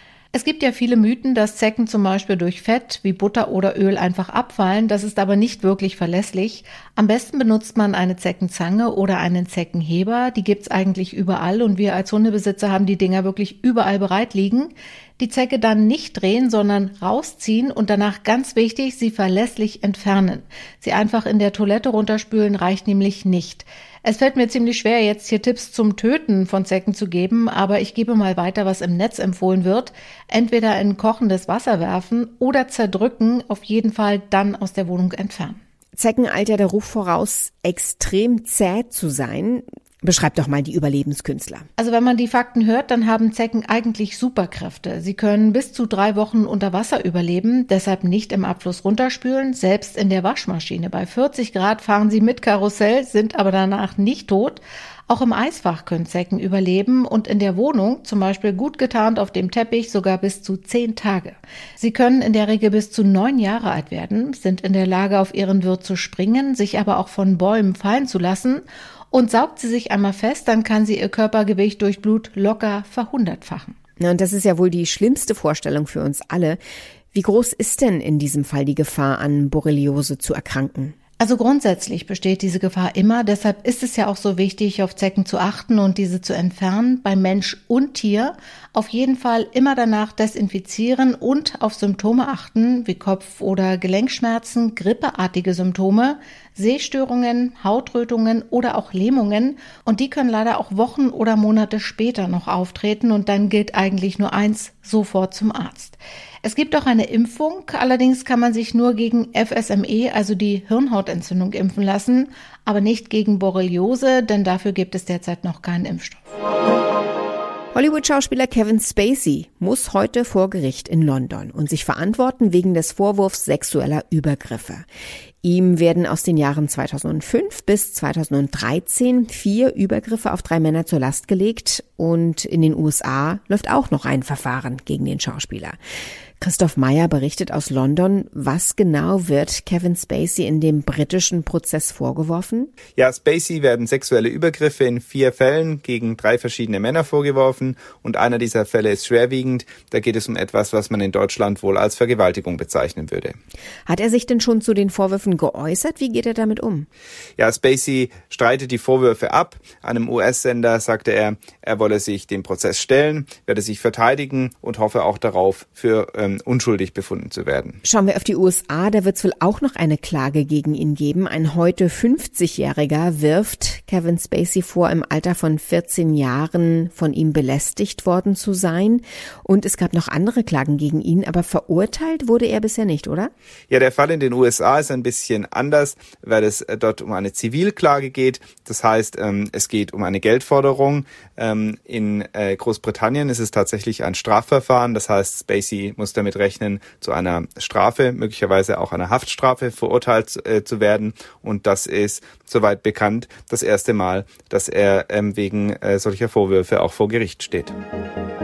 Es gibt ja viele Mythen, dass Zecken zum Beispiel durch Fett wie Butter oder Öl einfach abfallen. Das ist aber nicht wirklich verlässlich. Am besten benutzt man eine Zeckenzange oder einen Zeckenheber. Die gibt's eigentlich überall und wir als Hundebesitzer haben die Dinger wirklich überall bereit liegen. Die Zecke dann nicht drehen, sondern rausziehen und danach ganz wichtig, sie verlässlich entfernen. Sie einfach in der Toilette runterspülen reicht nämlich nicht. Es fällt mir ziemlich schwer, jetzt hier Tipps zum Töten von Zecken zu geben, aber ich gebe mal weiter, was im Netz empfohlen wird. Entweder in kochendes Wasser werfen oder zerdrücken, auf jeden Fall dann aus der Wohnung entfernen. Zecken eilt ja der Ruf voraus, extrem zäh zu sein. Beschreib doch mal die Überlebenskünstler. Also wenn man die Fakten hört, dann haben Zecken eigentlich Superkräfte. Sie können bis zu drei Wochen unter Wasser überleben, deshalb nicht im Abfluss runterspülen, selbst in der Waschmaschine. Bei 40 Grad fahren sie mit Karussell, sind aber danach nicht tot. Auch im Eisfach können Zecken überleben und in der Wohnung, zum Beispiel gut getarnt auf dem Teppich, sogar bis zu zehn Tage. Sie können in der Regel bis zu neun Jahre alt werden, sind in der Lage, auf ihren Wirt zu springen, sich aber auch von Bäumen fallen zu lassen und saugt sie sich einmal fest, dann kann sie ihr Körpergewicht durch Blut locker verhundertfachen. Na, und das ist ja wohl die schlimmste Vorstellung für uns alle. Wie groß ist denn in diesem Fall die Gefahr, an Borreliose zu erkranken? Also grundsätzlich besteht diese Gefahr immer. Deshalb ist es ja auch so wichtig, auf Zecken zu achten und diese zu entfernen, bei Mensch und Tier. Auf jeden Fall immer danach desinfizieren und auf Symptome achten, wie Kopf- oder Gelenkschmerzen, grippeartige Symptome, Sehstörungen, Hautrötungen oder auch Lähmungen. Und die können leider auch Wochen oder Monate später noch auftreten. Und dann gilt eigentlich nur eins, sofort zum Arzt. Es gibt auch eine Impfung, allerdings kann man sich nur gegen FSME, also die Hirnhautentzündung, impfen lassen, aber nicht gegen Borreliose, denn dafür gibt es derzeit noch keinen Impfstoff. Hollywood-Schauspieler Kevin Spacey muss heute vor Gericht in London und sich verantworten wegen des Vorwurfs sexueller Übergriffe. Ihm werden aus den Jahren 2005 bis 2013 vier Übergriffe auf drei Männer zur Last gelegt und in den USA läuft auch noch ein Verfahren gegen den Schauspieler. Christoph Meyer berichtet aus London. Was genau wird Kevin Spacey in dem britischen Prozess vorgeworfen? Ja, Spacey werden sexuelle Übergriffe in vier Fällen gegen drei verschiedene Männer vorgeworfen und einer dieser Fälle ist schwerwiegend. Da geht es um etwas, was man in Deutschland wohl als Vergewaltigung bezeichnen würde. Hat er sich denn schon zu den Vorwürfen geäußert? Wie geht er damit um? Ja, Spacey streitet die Vorwürfe ab. Einem US-Sender sagte er, er wolle sich dem Prozess stellen, werde sich verteidigen und hoffe auch darauf, für ähm, ähm, unschuldig befunden zu werden. Schauen wir auf die USA, da wird es wohl auch noch eine Klage gegen ihn geben. Ein heute 50-Jähriger wirft Kevin Spacey vor, im Alter von 14 Jahren von ihm belästigt worden zu sein. Und es gab noch andere Klagen gegen ihn, aber verurteilt wurde er bisher nicht, oder? Ja, der Fall in den USA ist ein bisschen anders, weil es äh, dort um eine Zivilklage geht. Das heißt, ähm, es geht um eine Geldforderung. Ähm, in äh, Großbritannien ist es tatsächlich ein Strafverfahren. Das heißt, Spacey muss damit rechnen, zu einer Strafe, möglicherweise auch einer Haftstrafe verurteilt äh, zu werden. Und das ist, soweit bekannt, das erste Mal, dass er ähm, wegen äh, solcher Vorwürfe auch vor Gericht steht.